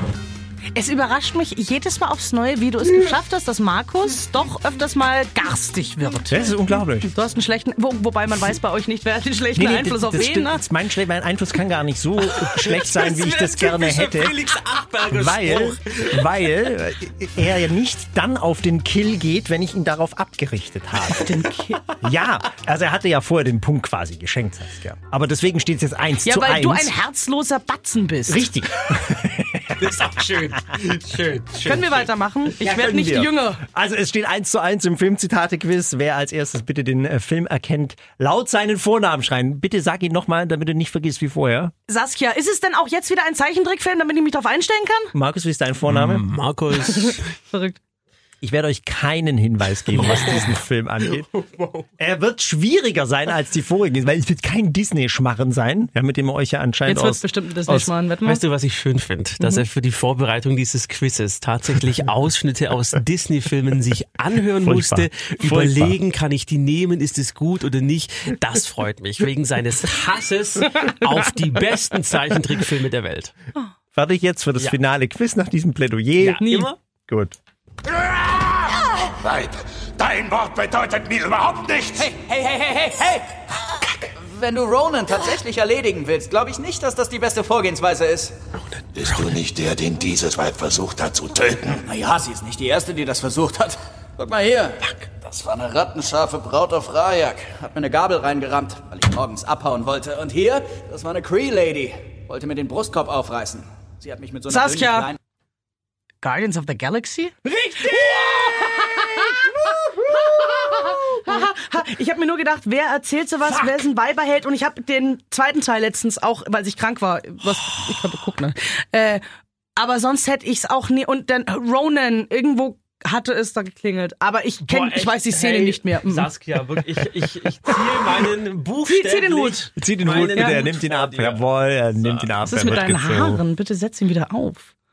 Es überrascht mich jedes Mal aufs Neue, wie du es geschafft hast, dass Markus doch öfters mal garstig wird. Das ist unglaublich. Du hast einen schlechten, wo, wobei man weiß bei euch nicht, wer hat den schlechten Einfluss das, auf das wen. stimmt. Ne? Mein, Schle- mein Einfluss kann gar nicht so schlecht sein, wie ich das gerne hätte. Felix Achberger Weil, weil er ja nicht dann auf den Kill geht, wenn ich ihn darauf abgerichtet habe. Den Ki- Ja, also er hatte ja vorher den Punkt quasi geschenkt, Saskia. Aber deswegen steht es jetzt eins Ja, zu weil eins. du ein herzloser Batzen bist. Richtig. Das ist auch schön. Schön, schön. Können wir weitermachen? Ich werde können nicht wir. jünger. Also es steht eins zu eins im Filmzitate-Quiz. Wer als erstes bitte den äh, Film erkennt, laut seinen Vornamen schreien. Bitte sag ihn nochmal, damit du nicht vergisst wie vorher. Saskia, ist es denn auch jetzt wieder ein Zeichentrickfilm, damit ich mich darauf einstellen kann? Markus, wie ist dein Vorname? Markus, Verrückt. Ich werde euch keinen Hinweis geben, was diesen Film angeht. Er wird schwieriger sein als die vorigen, weil es wird kein Disney-Schmarren sein, ja, mit dem ihr euch ja anscheinend Jetzt wird aus- es bestimmt ein aus- Disney-Schmarrn, wetten wir? weißt du, was ich schön finde? Dass er für die Vorbereitung dieses Quizzes tatsächlich Ausschnitte aus Disney-Filmen sich anhören Furchtbar. musste, Furchtbar. überlegen, kann ich die nehmen, ist es gut oder nicht. Das freut mich, wegen seines Hasses auf die besten Zeichentrickfilme der Welt. Warte ich jetzt für das finale Quiz nach diesem Plädoyer. Hm, Ja, Nie. immer. Gut. Weib, dein Wort bedeutet mir überhaupt nichts. Hey, hey, hey, hey, hey, hey! Wenn du Ronan tatsächlich erledigen willst, glaube ich nicht, dass das die beste Vorgehensweise ist. Bist du nicht der, den dieses Weib versucht hat zu töten? Naja, sie ist nicht die Erste, die das versucht hat. Guck mal hier. Das war eine rattenscharfe Braut auf Rajak. Hat mir eine Gabel reingerammt, weil ich morgens abhauen wollte. Und hier, das war eine Cree-Lady. Wollte mir den Brustkorb aufreißen. Sie hat mich mit so einer Saskia. dünnen kleinen- Guardians of the Galaxy? Richtig! ich habe mir nur gedacht, wer erzählt sowas, wer es ein Beibehält. Und ich habe den zweiten Teil letztens auch, weil ich krank war, was ich habe geguckt, ne? Äh, aber sonst hätte ich es auch nie. Und dann Ronan, irgendwo hatte es da geklingelt. Aber ich Boah, kenn, ich weiß die echt, Szene hey, nicht mehr. Mm. Saskia, wirklich, ich, ich, ich ziehe meinen zieh buchstäblich. den Hut. Zieh den Hut, meinen bitte, er Hut nimmt ihn vor ab. dir. Jawohl, er nimmt ihn ab. Was ist er mit wird deinen gezogen. Haaren? Bitte setz ihn wieder auf.